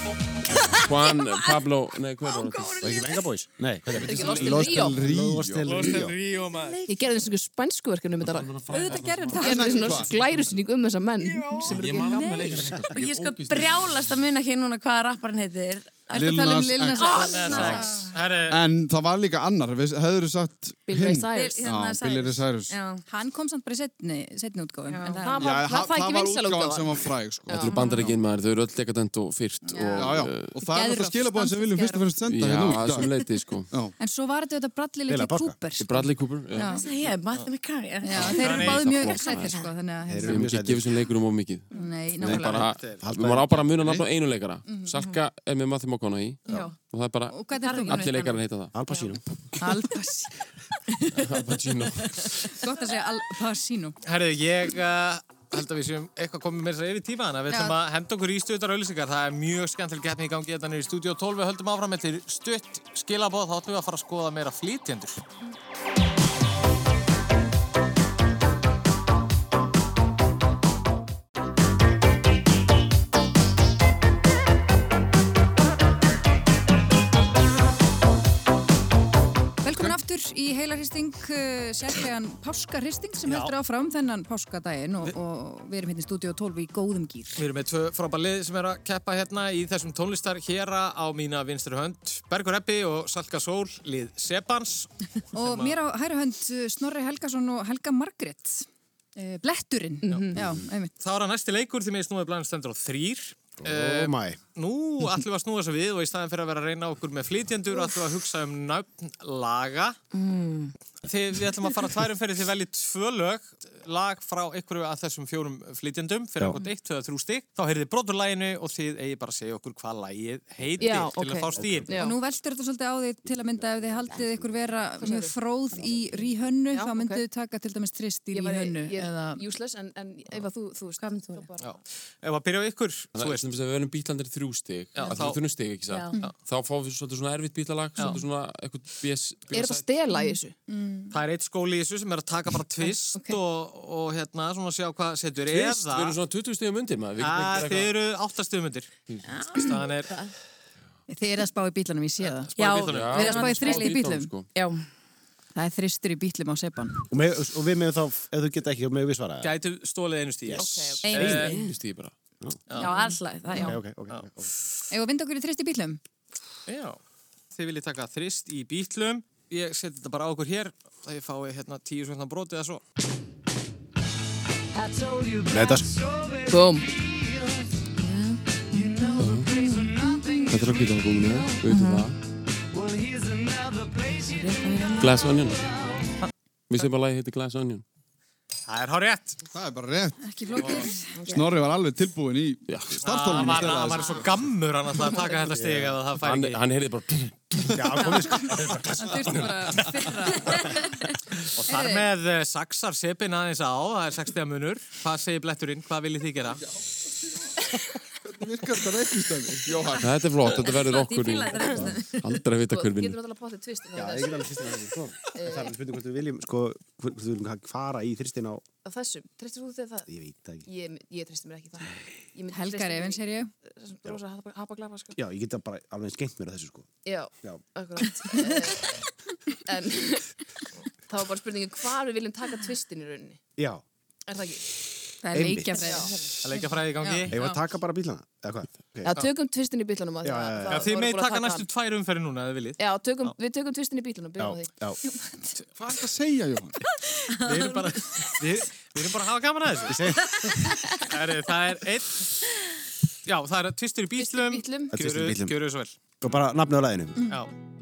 Juan Pablo Nei, hvað er það? Var ekki Venga Boys? Nei, hvað er Ekki þetta? Lost in Rio. Lost in Rio. Ríó, maður. Ég gerði þessu spænsku verkefni um þetta lag. Auðvitað gerður Ég það. gerði svona glærusinning um þessa menn sem eru ekki Nei, Og ég sko brjálast að muna ekki núna hvaða rapparinn heitir. Ertu Lil að tala um Nas Lil X. Nas X? Eða sex. Herri, En það var líka annar, við hefur sagt Bill Ray hinn. Cyrus. Bill- Hérna, Já, Billy Ray Cyrus. Já. Hann kom samt bara í setni, setni útgáfum. en það- Það Já, var, var það, það ekki var vinsal útgáðan sem útgáðan. var fræg, sko. Þetta eru bandaríkinn maður, þau eru öll dekadent og fyrt og eh, Já, já, og það er Geðróf, náttúrulega skilabóðin sem við viljum fyrst og fremst senda já, hérna að út. sem leiti sko En svo var þetta auðvitað bralli Lilla litli Barka. Cooper. sko. Bradley Cooper já. Það er ég, Matthew McCarry. Já, þeir eru Þannig- báði mjög Flott, excited, sko, þannig að... Þeir Við eru erum mjög ekki að gefa sættir. þessum leikurum of mikið Nei, Nei, nákvæmlega. Mm, bara, Halda Við má bara að muna nafn á einu leikara Salka er með Matthew McConaughey og það er bara, Og hvað er þú? allir leikarar heita það Al Pacino. Al Pacino. Al Pacino Gott að segja Al Pacino. herri, ég uh, held að við séum eitthvað komið með þess að yfir tíma þannig að við Já. ætlum að henda okkur í stuttar auðlýsingar. Það er mjög skemmtileg getni í gangi hérna niður í stúdíu 12. Við höldum áfram eftir stutt skilabóð, þá ætlum við að fara að skoða meira flýtjendur. Velkomin aftur í heilarhristing, uh, sérlegan páskarhristing sem heldur áfram þennan páskadaginn og, og við erum hérna í stúdíu 12 í góðum gýr. Við erum með tvö frábæð lið sem er að keppa hérna í þessum tónlistar héra á mína vinstri hönd. Bergur Eppi og Salka Sól, lið Sebans. Og mér á hæra hönd uh, Snorri Helgason og Helga Margrét, uh, bletturinn. Já, einmitt. Þá er að næsti leikur því með snúið blæðin stendur á þrýr. Oh Um, my. nú ætlum við að snúa þessu við og í staðin fyrir að vera að reyna okkur með flytjendur ætlum við að hugsa um nöfn laga. Mm. Þið, við ætlum að fara tværum fyrir því veljið tvö lög, lag frá einhverju af þessum fjórum flytjendum fyrir Já. einhvern eitt, tveða, þrjú stík. Þá heyrðið brotur laginu og þið eigi bara að segja okkur hvað lagið heitir Já, til ok. að fá stíin. Já. Og nú veldur þetta svolítið á því til að mynda ef þið haldið ykkur vera mjög fróð í ríhönnu, Já, þá myndu ok. þið taka til dæmis trist í Ég var ríhönnu. eða... Eða... useless, en, en ef að þú, þú veist, hvað myndir þú Já, ef að byrja á ykkur, þú Þannig að veist. sem við verðum bítlandir þrjú stig Já, að þá- þá þrjú stig, ekki satt Já. þá fáum við svolítið svona erfitt bítlalag svolítið svona eitthvað BS Er þetta að stela í þessu? Það er eitt skóli í þessu sem er að taka bara tvist og, og hérna svona sjá hvað setur Fyrst, við erum eða svona 20 stigum undir maður við getum að ekki þið gera eru áttastumundir staðan er Þið eru að spá í bílanum, ég sé það. Já, bílunum. eitthvað- Við erum að spá í þrýst í bílum. sko. Já, Það er þristur í bílum á sepan. Og, með, og við meðum þá, ef þú geta ekki, þá meðum við svara. gætu stólið einu Eh, stíð yes. einu stund. einu stíð bara Já, alltaf, það, já. Ok, ok, ok. ok. Ef við vinda okkur í þristur í bílum? Já, þið viljið taka þrist í bílum ég seti þetta bara á okkur hér það ég fái hérna tíu svona broti eða svo Nei, þetta er Búm. Þetta er á gítargúminu, auðvitað það Glass Onion Vissið bara að lagi heiti Glass Onion Það er hár rétt. Það er bara rétt. Ekki flókir. Snorri var alveg tilbúin í Hann startólunum. var, hann var svo gammur hann alltaf að taka þetta stig að það færi Hann, ekki. hann heyrði bara Já, komið sko. Það þurfti bara að fyrra. Og þar með eh, saxar sepin aðeins á, það er 60 munur. Hvað segir bletturinn? Hvað viljið þið gera? Hvernig virkar þetta reiknistæmi? Jóhann. Þetta er flott, þetta verður Ég okkur í fíla þetta reynstu. aldrei að vita Sko, hver Getur vinnur. náttúrulega potið tvist Já, ég get alveg þrýstin á þessu. En Eh. Það er alveg spurning hvort við viljum, sko, hvort við viljum fara í þrýstin á, Á þessum, treystir þú þig það? ég veit það ekki. Ég, ég treystir mér ekki það Ég myndi Helga treysta mér Reifin, í- sér ég. Þessum brosa hapa- hapaglapa sko Já, ég get bara alveg skemmt mér að þessu, sko. Já, Já. akkurat Eh, En þá var bara spurningin hvað við viljum taka tvistin í rauninni Já, Er það ekki? Það er Einmitt. leikja fræðið. Það leikja fræði í gangi. ég var að taka bara bílana, eða hvað? Já, Okay. tökum tvistin í bílunum Já, já, já. Já, þið með taka næstu tvær umferði núna, ef þið viljið. Já, tökum, við tökum tvistin í bílunum, byrjum á því Já, já. Hvað er það að segja, Jóhann? Við erum bara, við, við erum bara að hafa gaman að þessu. Það er, það er einn, já, það er tvistur í Tvistur í bítlum. bítlum. Það er tvistur í Gjöru- bítlum. Gjöru svo vel. Og bara nafnið á læginu. Já,